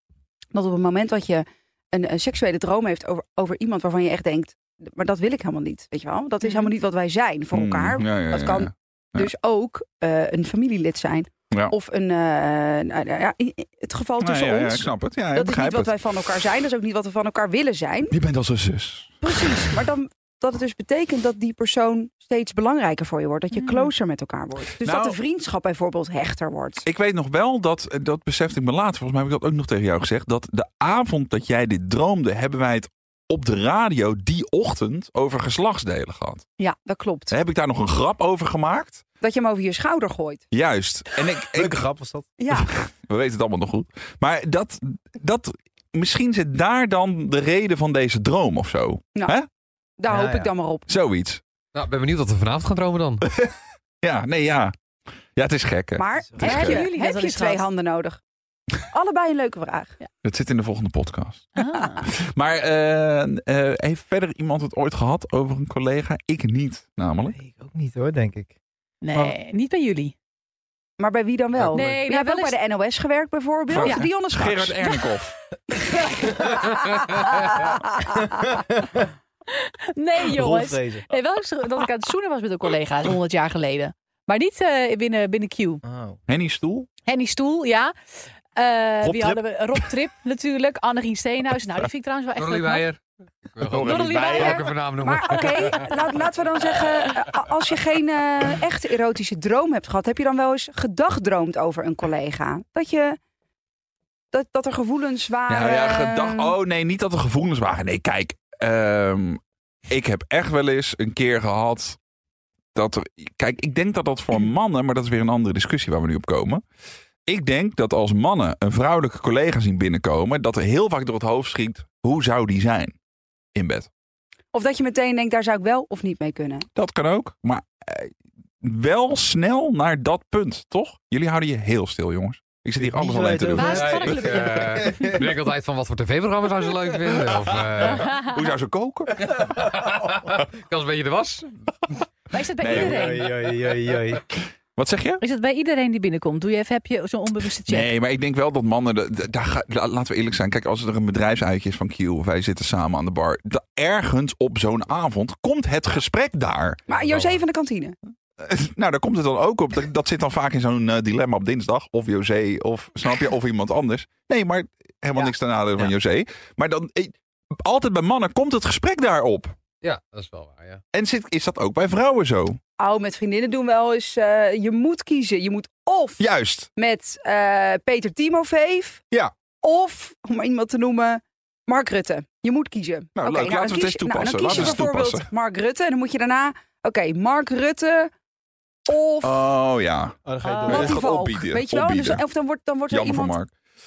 dat op het moment dat je een, eh, seksuele droom heeft over, over iemand waarvan je echt denkt, maar dat wil ik helemaal niet, weet je wel? Dat is helemaal niet wat wij zijn voor elkaar. Hmm, ja, ja, dat ja, kan ja. Ja. Dus ook eh, een familielid zijn. Ja. Of een, eh, nou, nou ja, i- i- het geval Nee, tussen ja, ja, ons. ik snap het. Ja, ik dat is niet begrijp wat het. wij van elkaar zijn. Dat is ook niet wat we van elkaar willen zijn. Je bent als een zus. Precies, maar dan dat het dus betekent dat die persoon steeds belangrijker voor je wordt. Dat je Mm. closer met elkaar wordt. Dus Nou- dat de vriendschap bijvoorbeeld hechter wordt. Ik weet nog wel dat, eh, dat besefte ik me later, volgens mij heb ik dat ook nog tegen jou gezegd, dat de avond dat jij dit droomde, hebben wij het op de radio die ochtend over geslachtsdelen gehad. Ja, dat klopt. Heb ik daar nog een grap over gemaakt? Dat je hem over je schouder gooit. Juist. En ik, ik- Leuke grap was dat. Ja, we weten het allemaal nog goed. Maar dat, dat, misschien zit daar dan de reden van deze droom of zo. daar Ja, hoop ja. ik dan maar op. Zoiets. Nou, ben benieuwd wat we vanavond gaan dromen dan. Ja, nee, ja. Ja, het is gek, hè. Maar Het is heb gek. je, Jullie net heb al je eens twee gehad. handen nodig? Allebei een leuke vraag. Het zit in de volgende podcast. Ah. Maar eh, eh, heeft verder iemand het ooit gehad over een collega? Ik niet, namelijk. Nee, ik ook niet hoor, denk ik. Oh. Nee, niet bij jullie. Maar bij wie dan wel? Nee, je nou, hebt wel ook bij de NOS gewerkt bijvoorbeeld. Vraag, hè? Dionne Schaks. Gerard Ernikoff. Nee, jongens. Rolvrezen. Nee, wel eens dat ik aan het zoenen was met een collega 100 jaar geleden. Maar niet eh, binnen, binnen Q. Oh. Henny Stoel. Henny Stoel, ja. Eh, Rob wie Trip. hadden we? Rob Trip natuurlijk. Annegien Steenhuis. Nou, die vind ik trouwens wel echt Dorly leuk. man. Weijer. Ik Dorly wil gewoon Dorly Weijer. Weijer. Welke voornaam noemen? Maar oké, laat- laten we dan zeggen, eh, als je geen eh, echte erotische droom hebt gehad, heb je dan wel eens gedagdroomd over een collega? Dat je dat, dat er gevoelens Nou waren. ehm, ja, gedag. Oh nee, niet dat er gevoelens waren. Nee, kijk. ehm, ik heb echt wel eens een keer gehad. Dat er, kijk, ik denk dat dat voor Mm. mannen, maar dat is weer een andere discussie waar we nu op komen. Ik denk dat als mannen een vrouwelijke collega zien binnenkomen, dat er heel vaak door het hoofd schiet: hoe zou die zijn in bed? Of dat je meteen denkt, daar zou ik wel of niet mee kunnen. Dat kan ook, maar eh, wel snel naar dat punt, toch? Jullie houden je heel stil, jongens. Ik zit hier alles Niet alleen weten te doen. hoe Waar is het Nee, varkentje? ik, eh, bedenk altijd van wat voor tv-programma's zou ze leuk vinden. Of eh, Hoe zou ze koken? ik was een beetje de was. Maar is dat bij Nee, iedereen? Oei, Oh, oei, oei, oei. Wat zeg je? Is dat bij iedereen die binnenkomt? Doe je even, heb je zo'n onbewuste check? Nee, maar ik denk wel dat mannen. de- de- daar ga- la- laten we eerlijk zijn. Kijk, als er een bedrijfsuitje is van Q. of wij zitten samen aan de bar. da- ergens op zo'n avond komt het gesprek daar. Maar José van de kantine. Nou, daar komt het dan ook op. Dat, dat zit dan vaak in zo'n eh, dilemma op dinsdag. Of José, of snap je, of iemand anders. Nee, maar helemaal Ja. niks ten nadele van Ja. José. Maar dan, eh, altijd bij mannen komt het gesprek daarop. Ja, dat is wel waar, ja. En zit, is dat ook bij vrouwen zo? Oh, met vriendinnen doen wel eens. eh, je moet kiezen. Je moet of Juist. met eh, Peter Timofeef. Ja. Of, om maar iemand te noemen, Mark Rutte. Je moet kiezen. Nou, Oké, leuk. Laten we dan het kies eens je- toepassen. Nou, dan kies Laten je we het bijvoorbeeld Mark Rutte. En dan moet je daarna, oké, Mark Rutte. Of Oh ja. Oh, dan Ah. ga je Wat door. Mattie gaat Valk. opbieden. Weet je wel? Dus, Opbieden. of dan wordt, dan wordt er Jammer voor iemand Mark.